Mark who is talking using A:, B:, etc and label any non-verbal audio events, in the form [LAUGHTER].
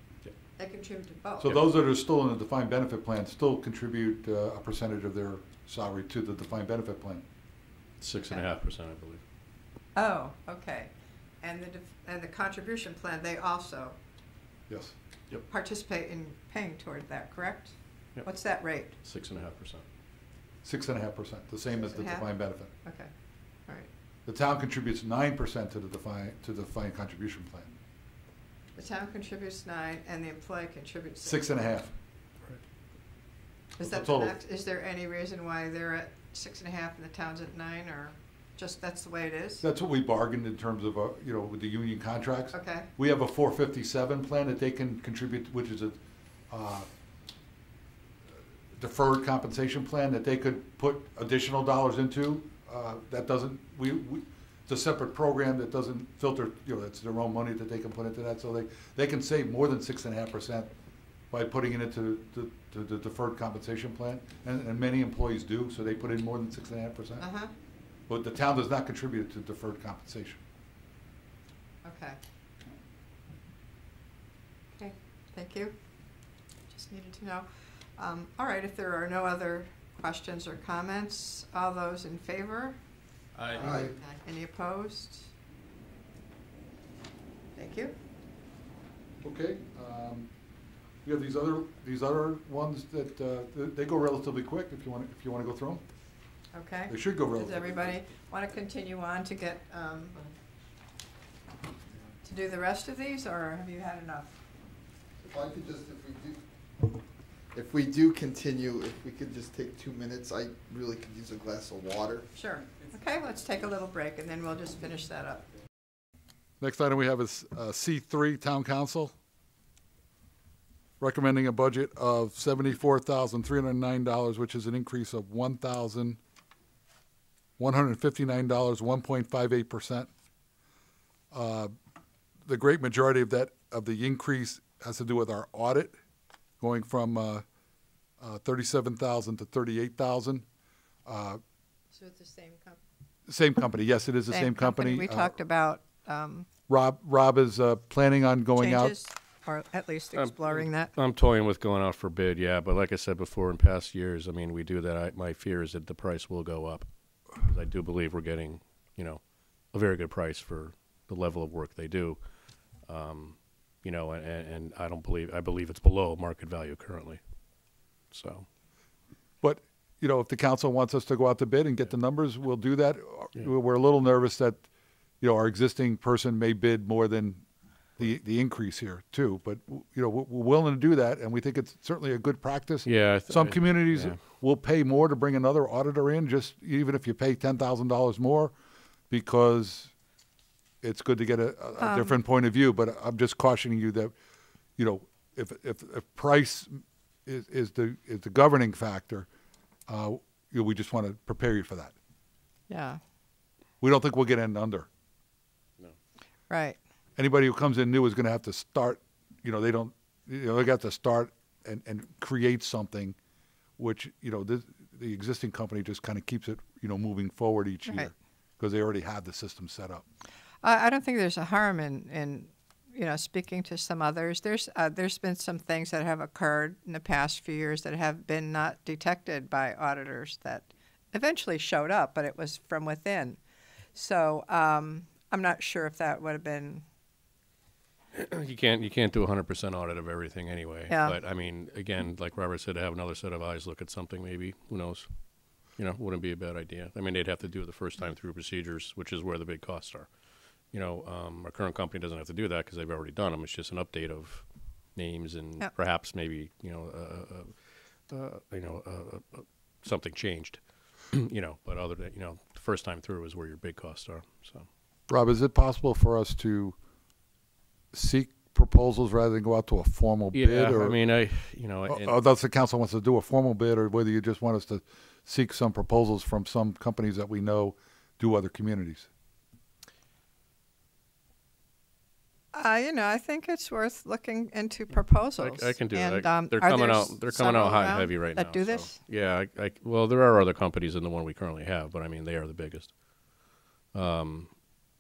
A: They contribute to both.
B: So those that are still in the defined benefit plan still contribute uh, a percentage of their salary to the defined benefit plan.
C: Six and a half percent, I believe.
A: Oh, okay. And the, def- and the contribution plan, they also
B: Yes.
A: participate in paying toward that, correct?
C: Yep.
A: What's that rate?
C: Six and a half percent.
B: Six and a half percent, the same as
A: Six
B: the
A: and a half?
B: defined benefit.
A: Okay, all right.
B: The town contributes nine percent to the defined, to the defined contribution plan.
A: The town contributes nine and the employee contributes six.
B: Six and a half.
A: Is
B: the
A: that the
B: total.
A: max? Is there any reason why they're at six and a half and the town's at nine or just that's the way it is?
B: That's what we bargained in terms of, uh, you know, with the union contracts.
A: Okay,
B: We have a four fifty-seven plan that they can contribute, which is a uh, deferred compensation plan that they could put additional dollars into. Uh, That doesn't, we, we- it's a separate program that doesn't filter, you know, it's their own money that they can put into that. So they, they can save more than six and a half percent by putting it into the- to the deferred compensation plan. And, and many employees do, so they put in more than six and a half percent.
A: uh-huh,
B: But the town does not contribute to deferred compensation.
A: okay. Okay, thank you. Just needed to know. Um, all right, if there are no other questions or comments, all those in favor?
B: Aye.
A: Any opposed? Thank you.
B: Okay, um, we have these other, these other ones that, uh, th- they go relatively quick, if you want, if you want to go through
A: Okay.
B: them. They should go
A: Does
B: relatively.
A: everybody want to continue on to get, um, to do the rest of these, or have you had enough?
D: If I could just, if we do, if we do continue, if we could just take two minutes, I really could use a glass of water.
A: Sure. Okay, let's take a little break, and then we'll just finish that up.
B: Next item we have is uh, C three, Town Council. Recommending a budget of seventy-four thousand, three hundred and nine dollars, which is an increase of one thousand, one hundred and fifty-nine dollars, one point five eight percent. Uh, The great majority of that, of the increase has to do with our audit, going from, uh, uh, thirty-seven thousand to thirty-eight thousand.
A: So it's the same company?
B: Same company, yes, it is the same company.
A: We
B: Uh,
A: talked about um,
B: Rob, Rob is, uh, planning on going out.
A: changes, or at least
C: Um,
A: exploring that.
C: I'm toying with going out for bid, yeah, but like I said before, in past years, I mean, we do that. I, my fear is that the price will go up. 'Cause I do believe we're getting, you know, a very good price for the level of work they do. Um, you know, and, and, and I don't believe, I believe it's below market value currently. So,
B: But, you know, if the council wants us to go out to bid and get the numbers, we'll do that.
C: Yeah.
B: We're a little nervous that, you know, our existing person may bid more than the, the increase here too. But, you know, we're we're willing to do that and we think it's certainly a good practice.
C: yeah. I th-
B: Some
C: I-
B: communities
C: yeah.
B: will pay more to bring another auditor in, just even if you pay ten thousand dollars more, because it's good to get a, a a different point of view. But I'm just cautioning you that, you know, if if, if price is, is the is the governing factor, uh, you know, we just want to prepare you for that.
A: Yeah,
B: We don't think we'll get in under.
A: right.
B: Anybody who comes in new is going to have to start. You know, they don't. You know, they got to start and and create something, which you know this, the existing company just kind of keeps it you know moving forward each
A: Right.
B: year because they already have the system set up.
A: I, I don't think there's a harm in, in you know speaking to some others. There's uh, there's been some things that have occurred in the past few years that have been not detected by auditors that eventually showed up, but it was from within. So um, I'm not sure if that would have been
C: you can't you can't do a hundred percent audit of everything anyway.
A: Yeah.
C: But I mean, again, like Robert said, to have another set of eyes look at something, maybe who knows? You know, wouldn't be a bad idea. I mean, they'd have to do it the first time through procedures, which is where the big costs are. You know, um, our current company doesn't have to do that because they've already done them. It's just an update of names and
A: Yep.
C: perhaps maybe you know, uh, uh, uh, you know, uh, uh, uh, something changed. [CLEARS THROAT] you know, but other than you know, the first time through is where your big costs are. So.
B: Rob, is it possible for us to seek proposals rather than go out to a formal
C: Yeah,
B: bid? Or,
C: I mean, I you know,
B: oh,
C: and-
B: oh, that's the council wants to do a formal bid, or whether you just want us to seek some proposals from some companies that we know do other communities.
A: Uh, you know, I think it's worth looking into proposals.
C: I, I can do
A: and,
C: that.
A: Um,
C: they're
A: are
C: coming
A: there
C: out. They're coming
A: several
C: out hot and
A: around
C: heavy right
A: that
C: now.
A: Do
C: so-
A: this?
C: Yeah. I, I, well, there are other companies than the one we currently have, but I mean, they are the biggest. Um,